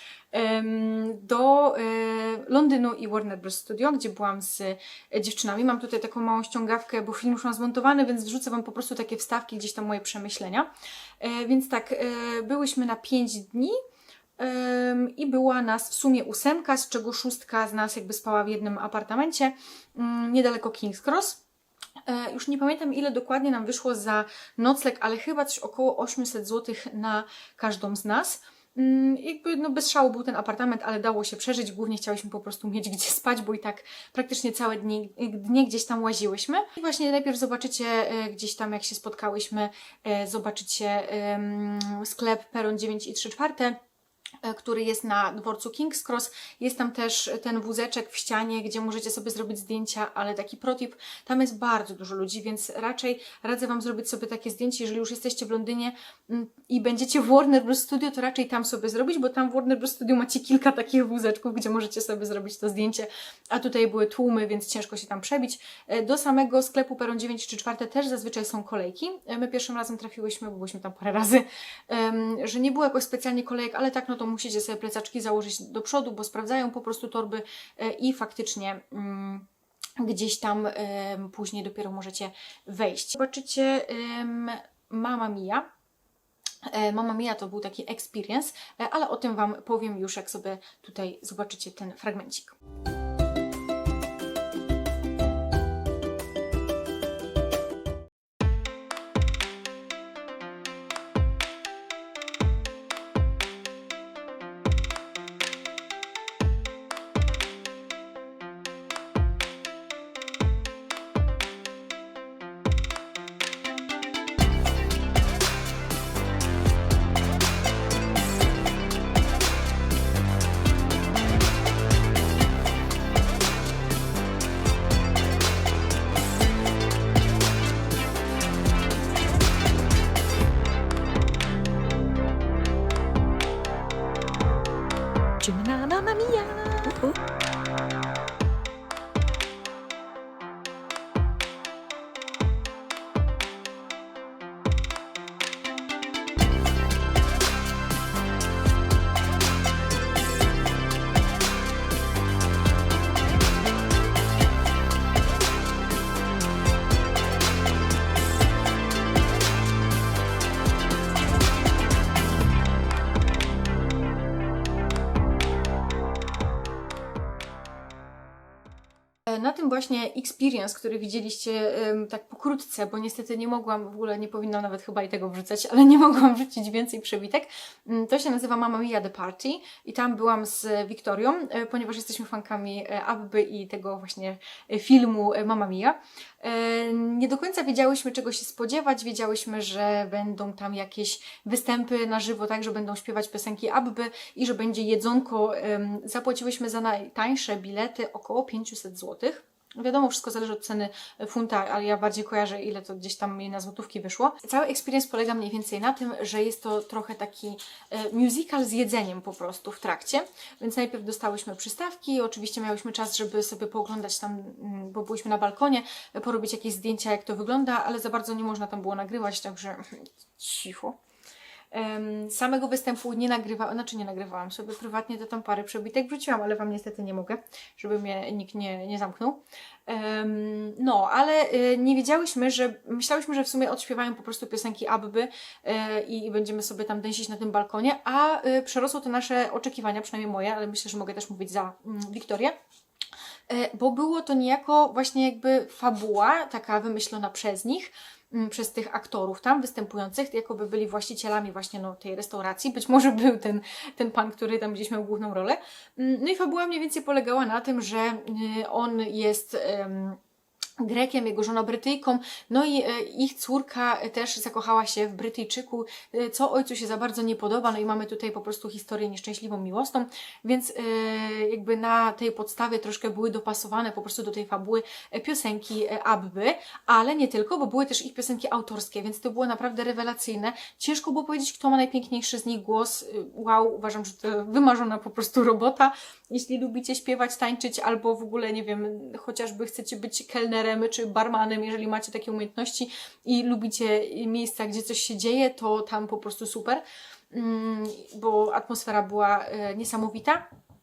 Do e, Londynu i Warner Bros. Studio, gdzie byłam z e, dziewczynami. Mam tutaj taką małą ściągawkę, bo film już mam zmontowany, więc wrzucę Wam po prostu takie wstawki, gdzieś tam moje przemyślenia. E, Więc tak, byłyśmy na 5 dni. I była nas w sumie ósemka, z czego szóstka z nas jakby spała w jednym apartamencie ym, niedaleko King's Cross. E, Już nie pamiętam ile dokładnie nam wyszło za nocleg, ale chyba coś około 800 zł na każdą z nas. Ym, Jakby no bez szału był ten apartament, ale dało się przeżyć. Głównie chciałyśmy po prostu mieć gdzie spać, bo i tak praktycznie całe dni, dnie gdzieś tam łaziłyśmy. I właśnie najpierw zobaczycie e, gdzieś tam jak się spotkałyśmy, e, zobaczycie sklep Peron 9 i 3 czwarte który jest na dworcu King's Cross. Jest tam też ten wózeczek w ścianie, gdzie możecie sobie zrobić zdjęcia, ale taki protip, tam jest bardzo dużo ludzi, więc raczej radzę Wam zrobić sobie takie zdjęcie, jeżeli już jesteście w Londynie mm, i będziecie w Warner Bros. Studio, to raczej tam sobie zrobić, bo tam w Warner Bros. Studio macie kilka takich wózeczków, gdzie możecie sobie zrobić to zdjęcie, a tutaj były tłumy, więc ciężko się tam przebić. E, Do samego sklepu Peron 9 czy 4 też zazwyczaj są kolejki. E, My pierwszym razem trafiłyśmy, bo byliśmy tam parę razy, że nie było jakoś specjalnie kolejek, ale tak, no to musicie sobie plecaczki założyć do przodu, bo sprawdzają po prostu torby e, i faktycznie mm, gdzieś tam później dopiero możecie wejść. Zobaczycie Mama Mia. E, Mama Mia to był taki experience, e, ale o tym Wam powiem już, jak sobie tutaj zobaczycie ten fragmencik. Właśnie experience, który widzieliście tak pokrótce, bo niestety nie mogłam, w ogóle nie powinnam nawet chyba i tego wrzucać, ale nie mogłam wrzucić więcej przebitek. Mm, To się nazywa Mamma Mia The Party i tam byłam z Wiktorią, e, ponieważ jesteśmy fankami e, Abby i tego właśnie e, filmu Mamma Mia. Nie do końca wiedziałyśmy czego się spodziewać, wiedziałyśmy, że będą tam jakieś występy na żywo, tak, że będą śpiewać piosenki Abby i że będzie jedzonko. Zapłaciłyśmy za najtańsze bilety około 500 zł. Wiadomo, wszystko zależy od ceny funta, ale ja bardziej kojarzę, ile to gdzieś tam mi na złotówki wyszło. Cały experience polega mniej więcej na tym, że jest to trochę taki e, musical z jedzeniem po prostu w trakcie. Więc najpierw dostałyśmy przystawki, oczywiście miałyśmy czas, żeby sobie pooglądać tam, mm, bo byliśmy na balkonie, e, porobić jakieś zdjęcia, jak to wygląda, ale za bardzo nie można tam było nagrywać, także cicho. Samego występu nie nagrywałam, znaczy nie nagrywałam sobie prywatnie, to tam parę przebitek wrzuciłam, ale Wam niestety nie mogę, żeby mnie nikt nie, nie zamknął. No, ale y, nie wiedziałyśmy, że myślałyśmy, że w sumie odśpiewają po prostu piosenki Abby y, i, będziemy sobie tam dęsić na tym balkonie, a y, przerosło to nasze oczekiwania, przynajmniej moje, ale myślę, że mogę też mówić za mm, Wiktorię. E, bo było to niejako właśnie jakby fabuła, taka wymyślona przez nich, przez tych aktorów tam występujących, jakoby byli właścicielami właśnie no, tej restauracji. Być może był ten, ten pan, który tam gdzieś miał główną rolę. Mm, No i fabuła mniej więcej polegała na tym, że y, on jest em, Grekiem, jego żoną Brytyjką, no i e, ich córka e, też zakochała się w Brytyjczyku, e, co ojcu się za bardzo nie podoba, no i mamy tutaj po prostu historię nieszczęśliwą, miłosną, więc jakby na tej podstawie troszkę były dopasowane po prostu do tej fabuły piosenki Abby, ale nie tylko, bo były też ich piosenki autorskie, więc to było naprawdę rewelacyjne. Ciężko było powiedzieć, kto ma najpiękniejszy z nich głos. Wow, uważam, że to wymarzona po prostu robota. Jeśli lubicie śpiewać, tańczyć, albo w ogóle, nie wiem, chociażby chcecie być kelnerem czy barmanem, jeżeli macie takie umiejętności i lubicie miejsca, gdzie coś się dzieje, to tam po prostu super, Mm, bo atmosfera była e, niesamowita.